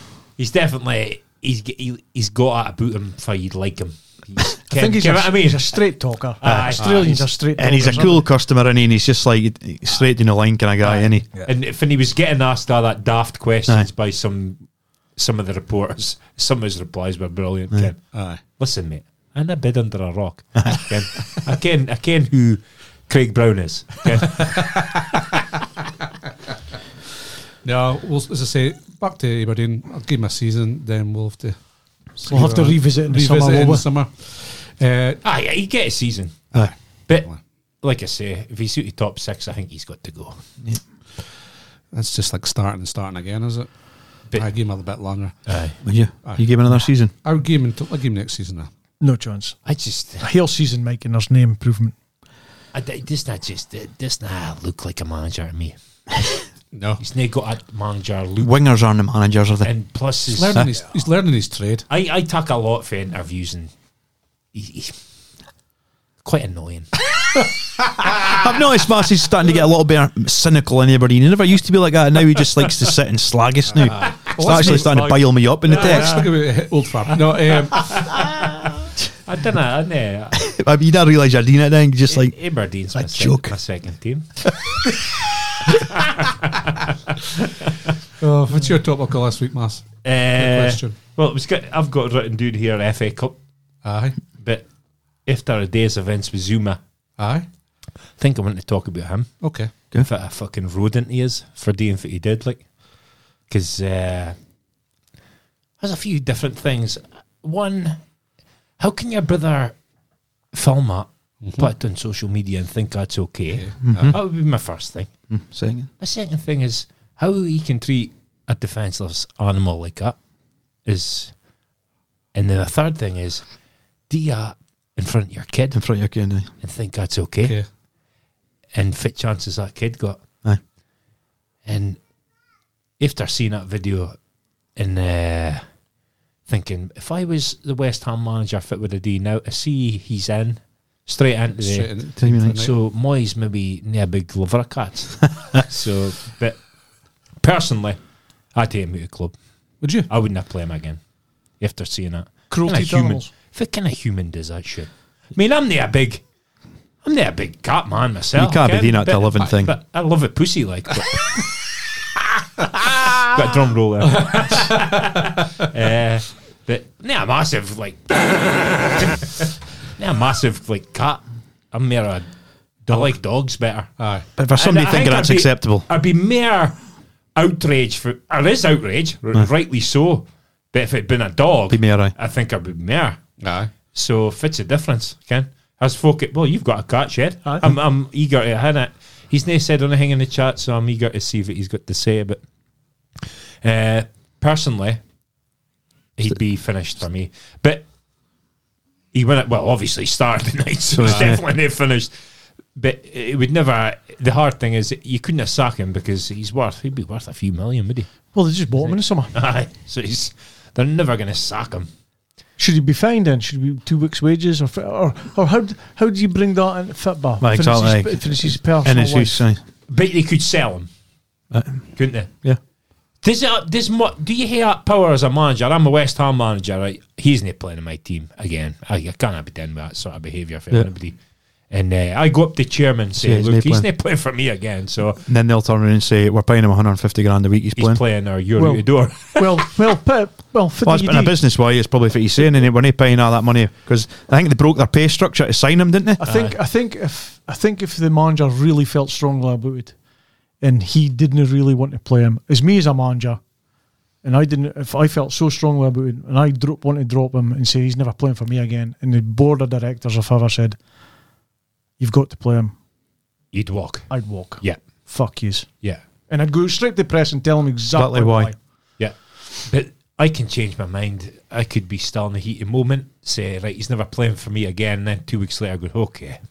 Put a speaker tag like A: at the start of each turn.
A: He's definitely he's g- he, he's got it about him for you'd like him. He's,
B: I think he's
A: Ken-
B: a,
A: I mean,
B: he's a straight talker.
A: Aye.
B: Australians are straight
C: And he's a
B: talkers,
C: cool customer, and he's just like he's straight down the line kind of guy, and he
A: and if- when he was getting asked all that daft questions
C: Aye.
A: by some some of the reporters, some of his replies were brilliant. Ken.
D: Aye.
A: Listen, mate, I'm a bed under a rock. Ken. I ken I ken who Craig Brown is. Ken.
E: No, well, as I say, back to Aberdeen. I'll give him a season, then we'll have to. see
B: We'll have to
E: what-
B: revisit in the
E: revisit
B: summer,
E: in
B: will
E: the
B: we?
E: summer. Uh,
A: Aye, yeah, he get a season.
C: Aye.
A: But like I say, if he's out of top six, I think he's got to go.
E: that's just like starting and starting again, is it?
A: Bit-
E: I give him a little bit longer.
A: Aye.
C: yeah, you gave him another season.
E: I would give him. Until, I give him next season. Now.
B: No chance.
A: I just,
B: A whole season making there's name improvement.
A: I, d- this not just this not look like a manager to me.
E: No,
A: He's not got a manager look,
C: Wingers aren't the managers, are they?
A: and plus
E: he's
A: his,
E: learning. His, he's learning his trade.
A: I I took a lot for interviews and he, he's quite annoying.
C: I've noticed Marcy's starting to get a little bit cynical in everybody. He never used to be like that. Now he just likes to sit and slag us now. It's
E: that's
C: actually
E: me.
C: starting to bile me up in the
E: Let's
C: text.
E: look at old firm. No, um,
A: I don't know. I know.
C: I mean, you don't realise you're doing it then. You're just like,
A: Aberdeen's my,
C: a
A: sec-
C: joke.
A: my second team.
E: oh, what's your topical last week, Mas?
A: Uh,
E: question.
A: well, it was good. I've got written down here FA Cup,
E: Aye,
A: but after a day's events with Zuma,
E: aye.
A: I think I want to talk about him.
E: Okay.
A: If it a fucking rodent he is for doing what he did, like, because uh, there's a few different things. One, how can your brother film it, put it on social media, and think that's okay? That would be my first thing.
C: "Hmm, saying
A: The second thing is how he can treat a defenseless animal like that is, and then the third thing is do that in front of your kid
C: in front of your kid. eh? aye.
A: and think that's okay
E: Okay.
A: and fit chances that kid got.
C: Aye.
A: And after seeing that video and uh, thinking, if I was the West Ham manager fit with a D now, I see he's in straight into
E: Straight
A: the.
E: in.
C: Tell me,
E: Tonight.
A: So Moyes maybe near a big lover of cats. so, but personally, I'd take him out of the club.
E: Would you?
A: I wouldn't play him again after seeing that.
B: Cruelty
A: Kinda
B: to
A: human.
B: animals.
A: What kind of human does that shit? I mean, I'm not a big, I'm not a big cat man myself.
C: You can't be
A: okay?
C: doing that to
A: But-
C: a living
A: but-
C: thing.
A: But I love a pussy like. But Got a drum roll there. uh, but not a massive like, not a massive like cat. I'm more a, I like dogs better.
E: Aye.
C: But for somebody
A: And I
C: thinking
A: think
C: that's
A: I'd be-
C: acceptable,
A: I'd be mere outrage for. There is outrage, r- rightly so. But if it'd been a dog,
C: Hmm. be mere, aye.
A: I think I'd be mere.
E: Aye.
A: So if it's a difference, Ken. As folk, well, you've got a cat shed. I'm, I'm eager to hear it. He's not said anything in the chat, so I'm eager to see what he's got to say. But uh, personally, he'd be finished for me. But he went well. Obviously, started the night, so he's
C: Right.
A: definitely not finished. But it would never. The hard thing is you couldn't have sacked him because he's worth. He'd be worth a few million, would he?
B: Well, they just bought him in the summer.
A: Aye. So he's. They're never going to sack him.
B: Should he be fined then? Should he be two weeks' wages or fi- or or how d- how do you bring that in football?
C: Right, exactly.
B: Finishes personal
C: and it's
B: life.
C: who's aye.
A: But they could sell him, couldn't they?
C: Uh, Yeah.
A: Does it, uh, does mo- do you hear that power as a manager? I'm a West Ham manager, right? He's not playing in my team again. I, I can't be done with that sort of behaviour for
C: Yeah.
A: anybody. And uh, I go up to chairman and say,
C: Yeah, he's
A: look,
C: not
A: he's
C: playing."
A: not playing for me again. So
C: And then they'll turn around and say, We're paying him 150 grand a week. He's,
A: he's
C: playing.
A: playing or you're
B: Well-
A: out the door.
B: well, well, pe- well.
C: Well, it's been a business way. It's probably what he's saying, and we're not paying all that money because I think they broke their pay structure to sign him, didn't they?
B: I think I think if I think if the manager really felt strongly about it, and he didn't really want to play him, as me as a manager, and I didn't. If I felt so strongly about it, and I drop, want to drop him and say he's never playing for me again, and the board of directors if ever said, "You've got to play him,"
A: You'd walk.
B: I'd walk.
A: Yeah,
B: Fuck yous.
A: yeah,
B: And I'd go straight to the press and tell them exactly
C: Exactly why.
A: yeah. But I can change my mind. I could be still in the heat of the moment, say, right, he's never playing for me again. And then two weeks later, I go, okay,